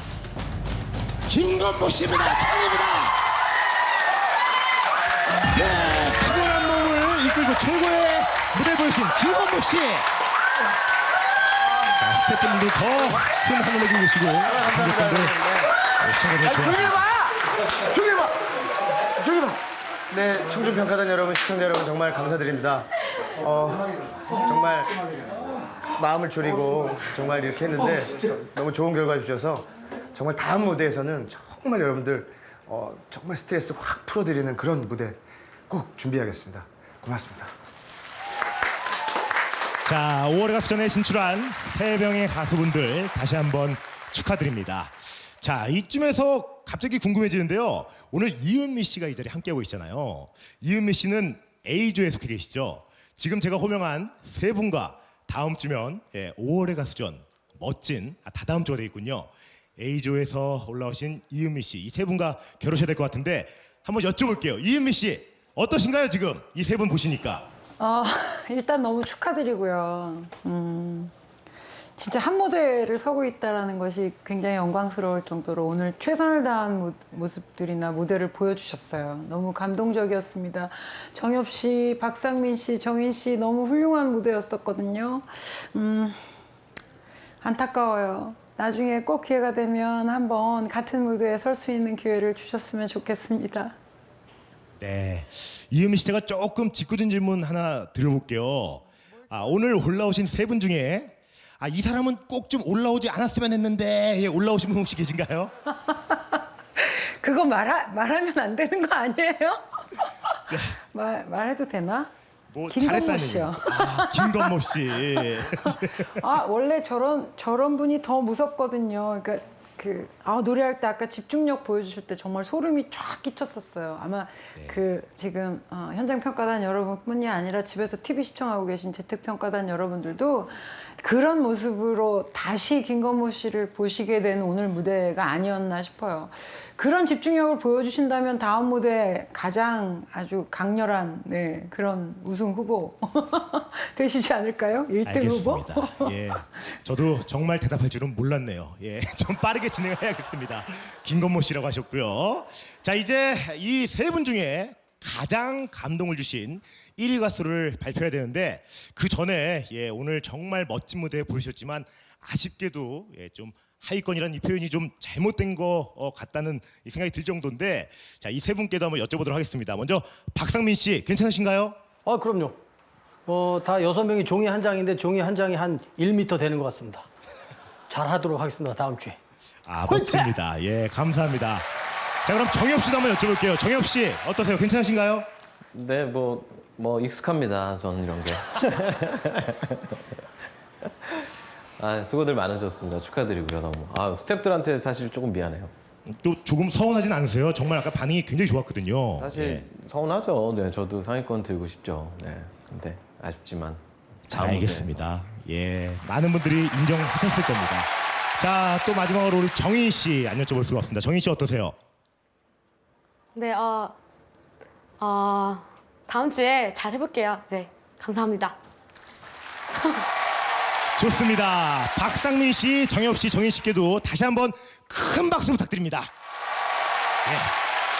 김건모 씨입니다. 축하드립니다. 네, 피곤한 몸을 이끌고 최고의 무대 보여주신 김건모 씨. 자, 스태프분들 더큰 한을 내고 계시고 관객분들 네, 시청자들 좋아. 조용히 봐! 조용히 봐! 조용히 봐! 네, 청중평가단 여러분, 시청자 여러분 정말 감사드립니다. 어, 정말 마음을 졸이고 정말 이렇게 했는데 너무 좋은 결과 주셔서 정말 다음 무대에서는 정말 여러분들 어, 정말 스트레스 확 풀어드리는 그런 무대 꼭 준비하겠습니다. 고맙습니다. 자, 5월의 가수전에 진출한 세 명의 가수분들 다시 한번 축하드립니다. 자, 이쯤에서 갑자기 궁금해지는데요. 오늘 이은미 씨가 이 자리에 함께하고 있잖아요. 이은미 씨는 A조에 속해 계시죠. 지금 제가 호명한 세 분과 다음 주면 예, 5월의 가수전 멋진 아, 다다음 주가 되겠군요. A조에서 올라오신 이은미 씨 이 세 분과 결혼하셔야 될 것 같은데 한번 여쭤볼게요. 이은미 씨 어떠신가요 지금 이 세 분 보시니까? 어, 일단 너무 축하드리고요. 음, 진짜 한 무대를 서고 있다라는 것이 굉장히 영광스러울 정도로 오늘 최선을 다한 모, 모습들이나 무대를 보여주셨어요. 너무 감동적이었습니다. 정엽 씨, 박상민 씨, 정인 씨 너무 훌륭한 무대였었거든요. 음, 안타까워요. 나중에 꼭 기회가 되면 한번 같은 무대에 설 수 있는 기회를 주셨으면 좋겠습니다. 네. 이은미 씨 제가 조금 짓궂은 질문 하나 드려볼게요. 아, 오늘 올라오신 세 분 중에 아, 이 사람은 꼭 좀 올라오지 않았으면 했는데 예, 올라오신 분 혹시 계신가요? 그거 말하, 말하면 안 되는 거 아니에요? 말, 말해도 되나? 뭐 김건모 잘했다는 씨요. 얘기. 아, 김건모 씨. 아 원래 저런 저런 분이 더 무섭거든요. 그러니까 그 아, 노래할 때 아까 집중력 보여주실 때 정말 소름이 쫙 끼쳤었어요. 아마 그 지금 어, 현장 평가단 여러분뿐이 아니라 집에서 TV 시청하고 계신 재택 평가단 여러분들도 그런 모습으로 다시 김건모 씨를 보시게 된 오늘 무대가 아니었나 싶어요. 그런 집중력을 보여주신다면 다음 무대 가장 아주 강렬한 네, 그런 우승 후보 되시지 않을까요? 1등 후보? 알겠습니다. 예. 저도 정말 대답할 줄은 몰랐네요. 예. 좀 빠르게 진행해야겠습니다. 김건모 씨라고 하셨고요. 자, 이제 이 세 분 중에 가장 감동을 주신 1위 가수를 발표해야 되는데 그 전에 예, 오늘 정말 멋진 무대 보여주셨지만 아쉽게도 예, 좀 하위권이라는 이 표현이 좀 잘못된 것 어, 같다는 이 생각이 들 정도인데 자, 이 세 분께도 한번 여쭤보도록 하겠습니다. 먼저 박상민 씨 괜찮으신가요? 아 그럼요. 어, 다 여섯 명이 종이 한 장인데 종이 한 장이 한 1m 되는 것 같습니다. 잘 하도록 하겠습니다. 다음 주에. 아 멋집니다. 예 감사합니다. 자 그럼 정엽 씨도 한번 여쭤볼게요. 정엽 씨 어떠세요? 괜찮으신가요? 네, 뭐, 뭐 익숙합니다. 저는 이런 게. 아, 수고들 많으셨습니다. 축하드리고요, 너무. 아, 스태프들한테 사실 조금 미안해요. 또 조금 서운하진 않으세요? 정말 아까 반응이 굉장히 좋았거든요. 사실 예. 서운하죠. 네, 저도 상위권 들고 싶죠. 네, 근데 아쉽지만 잘 다음 알겠습니다. 예, 많은 분들이 인정하셨을 겁니다. 자, 또 마지막으로 우리 정인 씨 안 여쭤볼 수가 없습니다. 정인 씨 어떠세요? 네, 어, 어, 다음 주에 잘 해볼게요. 네, 감사합니다. 좋습니다. 박상민 씨, 정엽 씨, 정인 씨께도 다시 한번 큰 박수 부탁드립니다. 예.